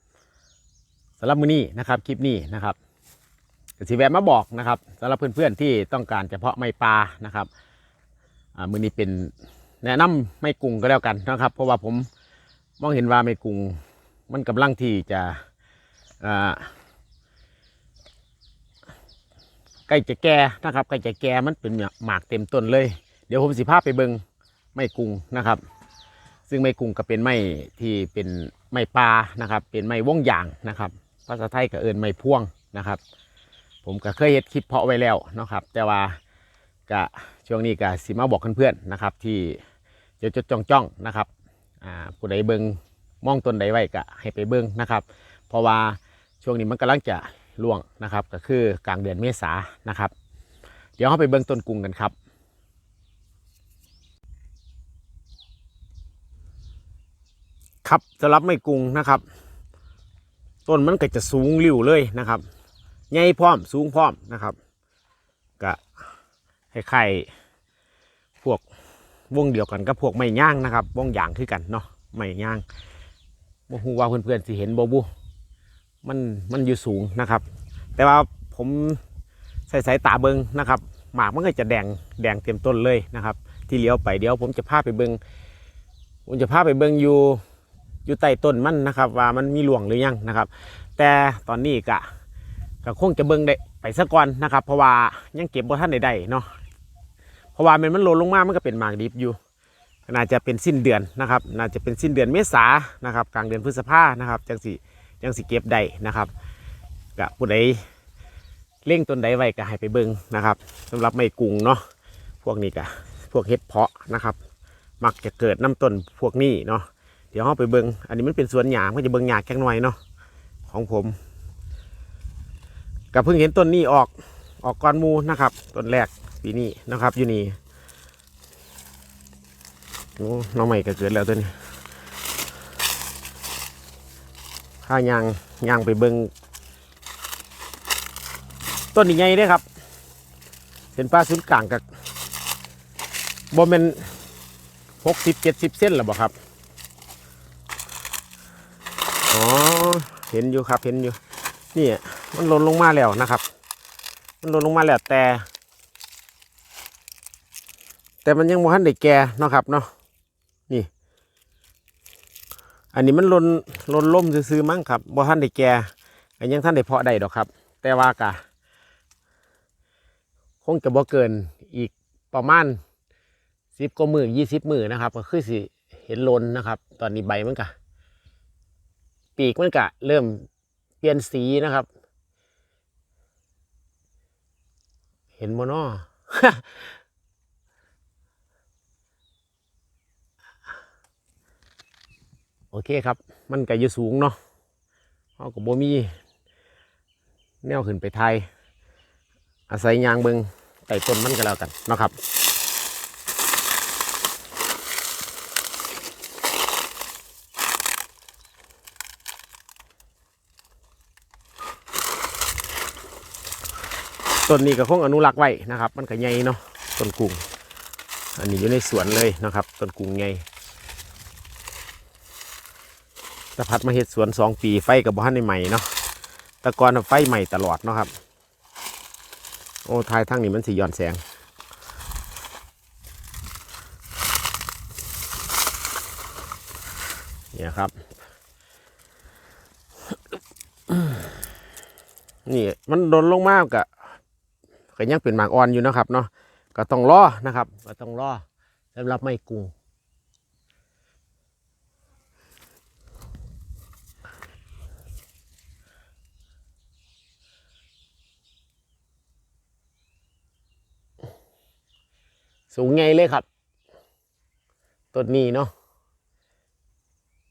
สำหรับมือนี้นะครับคลิปนี้นะครับสิแวะมาบอกนะครับสำหรับเพื่อนๆที่ต้องการเฉพาะไม้ปลานะครับมือนี้เป็นแนะนำไม้กุ้งก็แล้วกันนะครับ เพราะว่าผมมองเห็นว่าไม้กุ้งมันกำลังที่จะใกล้จะแก่นะครับใกล้จะแก่มันเป็นหมากเต็มต้นเลย เดี๋ยวผมสิพาพไปเบิงไม้กุ้งนะครับ ซึ่งไม้กุ้งก็เป็นไม้ที่เป็นไม้ปลานะครับ เป็นไม้ว่องยางนะครับ ภาษาไทยก็เอินไม้พ่วงนะครับ ผมก็เคยเฮ็ดคลิปเพาะไว้แล้วนะครับ แต่ว่าก็ช่วงนี้ก็สิมาบอกเพื่อนๆนะครับ ที่จดจดจ้องจ้องๆนะครับผู้ใดเบิงมองต้นใดไว้ก็ให้ไปเบิงนะครับ เพราะว่าช่วงนี้มันกำลังจะล่วงนะครับ ก็คือกลางเดือนเมษานะครับ เดี๋ยวเราไปเบิงต้นกุ้งกันครับ ครับสำหรับไม่กรุงนะครับ ต้นมันก็จะสูงริ้วเลยนะครับใหญ่พร้อมสูงพร้อมนะครับก็คล้ายๆพวกวงเดียวกันกับพวกไม้ย่างนะครับวงยางคือกันเนาะไม้ย่างบ่ฮู้ว่าเพื่อนๆสิเห็นบ่บุมันมันอยู่สูงนะครับ แต่ว่าผมใส่สายตาเบิงนะครับหมากมันก็จะแดงแดงเต็มต้นเลยนะครับ ที่เลี้ยวไปเดี๋ยวผมจะพาไปเบิงผมจะพาไปเบิงอยู่ อยู่ใต้ต้นมันนะครับ ว่ามันมีหลวงหรือยังนะครับ แต่ตอนนี้กะก็คงจะเบิ่งได้ไปสักก่อนนะครับ เพราะว่ายังเก็บบ่ท่านใดๆเนาะเพราะว่ามันมันหล่นลงมามันก็เป็นหมากดิบอยู่น่าจะเป็นสิ้นเดือนนะครับ น่าจะเป็นสิ้นเดือนเมษานะครับ กลางเดือนพฤษภานะครับจังสิจังสิเก็บได้นะครับกะผู้ใดเล่งต้นใดไว้ก็ให้ไปเบิ่งนะครับสำหรับไม้กุ้งเนาะพวกนี้กะพวกเห็ดเพาะนะครับ มักจะเกิดน้ำต้นพวกนี้เนาะ เดี๋ยวเราไปเบิงอันนี้มันเป็นสวนหยางก็จะเบิงหยางแค่หน่อยเนาะของผมกับเพิ่งเห็นต้นนี้ออกออกก้อนมูนะครับต้นแรกปีนี้นะครับ อยู่นี่โอ้น้องใหม่ก็เกิดแล้วตัวนี้ข้ายางยางไปเบิงต้นนี้ไงเด้ครับ เป็นป้าศูนย์กลางกับบ่เป็นหกสิบเจ็ดสิบเส้นหรือเปล่าครับ อ๋อ เห็นอยู่ครับเห็นอยู่ นี่มันหล่นลงมาแล้วนะครับ มันหล่นลงมาแล้วแต่ แต่มันยังบ่ทันได้แก่เนาะครับเนาะ นี่ อันนี้มันหล่นหล่นล่มซื้อมั้งครับบ่ทันได้แก่ก็ยังท่านได้เพาะได้ดอกครับ แต่ว่ากะคงจะบ่เกินอีกประมาณสิบกว่ามือยี่สิบมือนะครับ ก็คือสิเห็นหลนนะครับ ตอนนี้ใบมันกะ ปีกมันกะเริ่มเปลี่ยนสีนะครับ เห็นโมนอโอเคครับ มันก็อยู่สูงเนาะเขาก็บ่มี แนวขึ้นไปไทย อาศัยยางเบิงไต่ต้นมันก็แล้วกันเนาะครับ ต้นนี้ก็คงอนุรักษ์ไว้นะครับ มันก็ใหญ่เนาะต้นกุ้งอันนี้อยู่ในสวนเลยนะครับต้นกุ้งใหญ่ตะพัดมาเฮ็ดสวนสองปีไฟกับบ้านในใหม่เนาะตะกอนไฟใหม่ตลอดเนาะครับ โอ้ทายทั้งนี้มันสีย้อนแสงเนี่ยครับ นี่มันโดนลงมากกะ ก็ยังเป็นหมากอ่อนอยู่นะครับเนาะก็ต้องรอนะครับ ก็ต้องรอสำหรับไม้กุ้งสูงไงเลยครับต้นนี้เนาะ